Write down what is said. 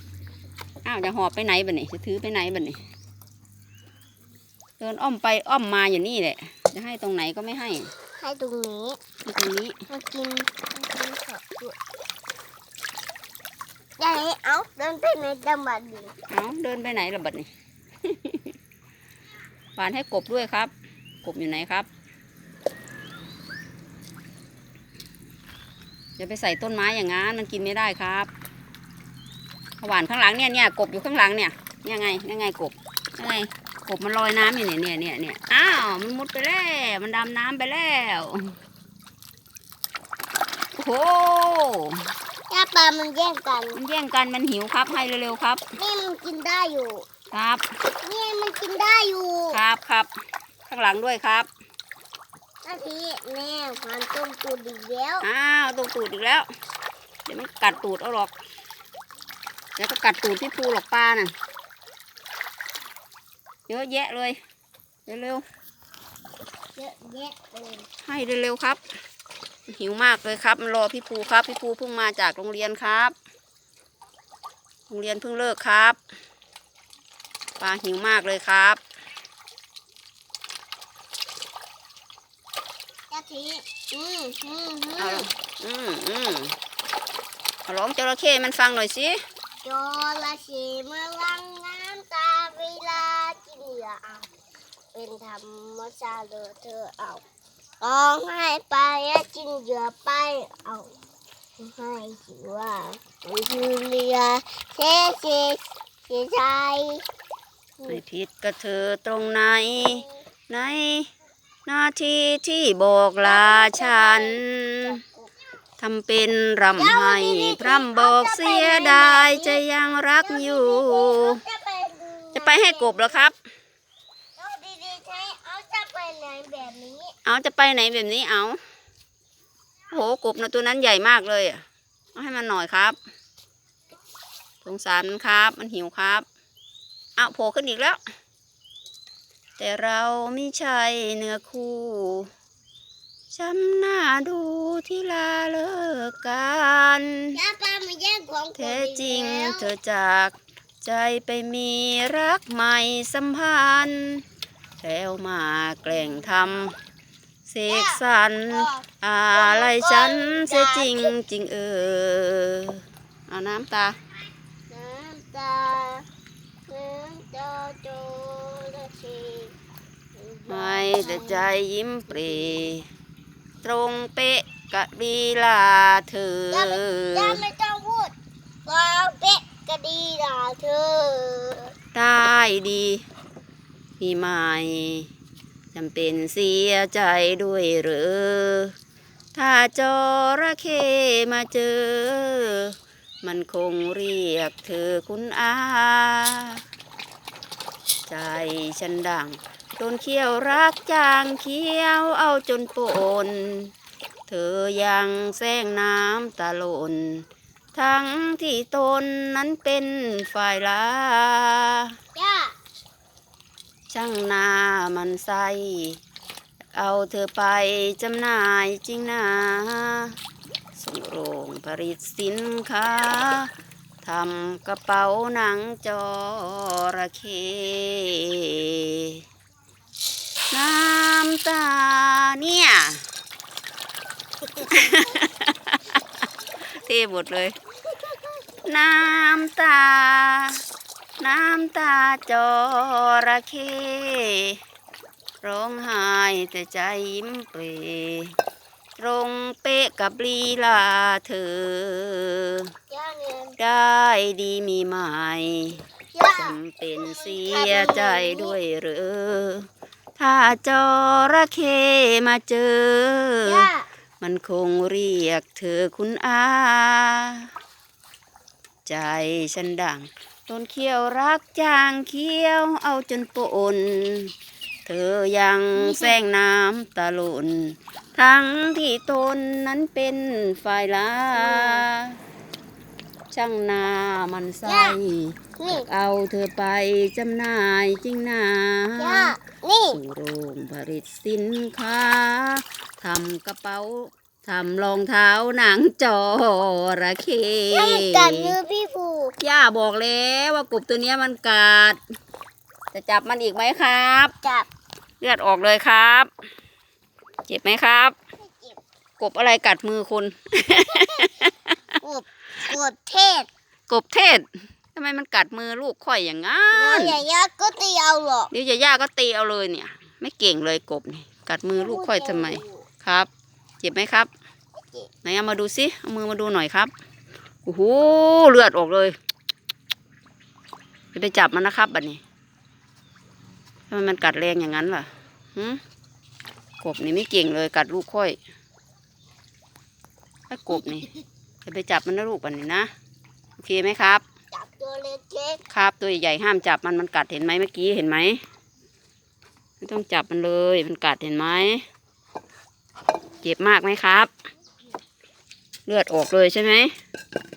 อ้าวจะหอบไปไหนบัดนี้จะถือไปไหนบัดนี้เดินอ้อมไปอ้อมมาอยู่นี่แหละ จะให้ตรงไหนก็ไม่ให้ให้ตรงนี้ให้ตรงนี้มากินมากินขอบด้วยยายเอาเดินไปไหนจังหวัดดีเอาเดินไปไหนล่ะบัดนี้หวานให้กบด้วยครับ กบอยู่ไหนครับอย่าไปใส่ต้นไม้อย่างงั้นมันกินไม่ได้ครับหวานข้างหลังเนี่ยเนี่ยกบอยู่ข้างหลังเนี่ยยังไงยังไงกบยังไง กบมันลอยน้ำอยู่เนี่ยเนี่ยเนี่ยเนี่ยอ้าวมันมุดไปแล้ว มันดำน้ำไปแล้วโอ้โหยาปลามันแย่งกัน มันแย่งกันมันหิวครับให้เร็วๆครับ นี่มันกินได้อยู่ ครับ นี่มันกินได้อยู่ครับครับ ข้างหลังด้วยครับนาทีแน่ความต้มตูดอีกแล้ว อ้าวตรงตูดอีกแล้ว เดี๋ยวมันกัดตูดเอาหรอกเดี๋ยวก็กัดตูดพี่ภูหรอกปลาน่ะ เยอะแยะเลย เร็วเยอะแยะเลยๆให้เร็วๆครับ หิวมากเลยครับมันรอพี่ภูครับ พี่ภูเพิ่งมาจากโรงเรียนครับ โรงเรียนเพิ่งเลิกครับปลาหิวมากเลยครับนาทีอืมอืมอืเอามอืมอืมเอาร้องจระเข้มันฟังหน่อยสิจระเข้เมื่อลังน้ำตาเวลากิน เอาเป็นธรรมชาติเธอเอาร้องไห้ไปและกินเหยื่อไปเอาให้คิดว่าคือเรือเชเชเชชายไม่ผิดกับเธอตรงไหน ในหน้าที่ที่บอกลาฉันทำเป็นรำให้พร่ำบอกเสียดายจะยังรักอยู่ จะไปดูจะไปให้กบเหรอครับ เอาดีๆใช้เอาจะ ไปไหนแบบนี้เอาจะไปไหนแบบนี้เอาโอ้โหกบนะตัวนั้นใหญ่มากเลยอะเอาให้มันหน่อยครับ สงสารมันครับ มันหิวครับเอาโผล่ขึ้นอีกแล้ว แต่เราไม่ใช่เนื้อคู่ช้ำหน้าดูที่ลาเลิกกันยาปลามาแย่งของผมแท้จริงอีกแล้วเธอจากใจไปมีรักใหม่สัมพันธ์ แล้วมาแกล้งทำเสกสรรอะไรฉันเสียจริงจริงเออเอาน้ำตา น้ำตา น้ำตาโจระเข้ให้แต่ใจยิ้มปรี ตรงเป๊ะกะดีลาเธอย่าไม่ย่าไม่ต้องพูดก็เป๊ะก็ดีด่าเธอ ได้ดี พี่ใหม่จำเป็นเสียใจด้วยหรือ ถ้าจระเข้มาเจอ มันคงเรียกเธอคุณอาใจฉันดังโดนเขี้ยวรักจางเขี้ยวเอาจนปน เธอยังแซงน้ำตาหล่นทั้งที่ตนนั้นเป็นฝ่ายลา ย่า ช่างหน้ามันใส เอาเธอไปจำหน่ายจริงนะส่งโรงผลิตสินค้าทำกระเป๋าหนังจระเข้น้ำตาเนี่ย เท่หมดเลย น้ำตา น้ำตาจระเข้ร้องไห้แต่ใจยิ้มเปรตรงเป๊ะกับลีลาเธอย่าเนี่ยได้ดีมีไหมย่าจำเป็นเสียใจด้วยหรือถ้าจระเข้มาเจอย่ามันคงเรียกเธอคุณอา ใจฉันดัง ต้นเขี้ยวรักจางเขี้ยวเอาจนปน เธอยังแซงน้ำตาหล่นทั้งที่ตนนั้นเป็นฝ่ายลาช่างหนามันใสนี่เอาเธอไปจำหน่ายจริงนาย่านี่สู่โรงผลิตสินค้าทำกระเป๋า ทำรองเท้าหนังจระเข้ย่ามันกัดมือพี่ผูกย่าบอกแล้วว่ากบตัวเนี้ยมันกัด จะจับมันอีกไหมครับ จับ เลือดออกเลยครับ เจ็บไหมครับไม่เจ็บกบอะไรกัดมือคุณกดกดเทศ กบเทศทำไมมันกัดมือลูกข่อยอย่างงั้น้อนงอย่าย่าก็ตีเอาหรอกเดี๋ยวจะย่าก็ตีเอาเลยเนี่ย ไม่เก่งเลยกบนี่ กัดมือลูกข่อยทำไมครับ เจ็บไหมครับเจ็บไหนเอามาดูสิเอามือมาดูหน่อยครับโอ้โหเลือดออกเลยจะไปจับมันนะครับบัดนี้ทำไมมันกัดแรงอย่างนั้นล่ะหืมกบนี่ไม่เก่งเลยกัดลูกค่อยไอ้กบนี่จะไปจับมันนะลูกบัดนี้นะโอเคไหมครับจับตัวเล็กครับตัวใหญ่ๆห้ามจับมันมันกัดเห็นไหมเมื่อกี้เห็นไหมไม่ต้องจับมันเลยมันกัดเห็นไหมเจ็บมากไหมครับ เลือดออกเลยใช่ไหม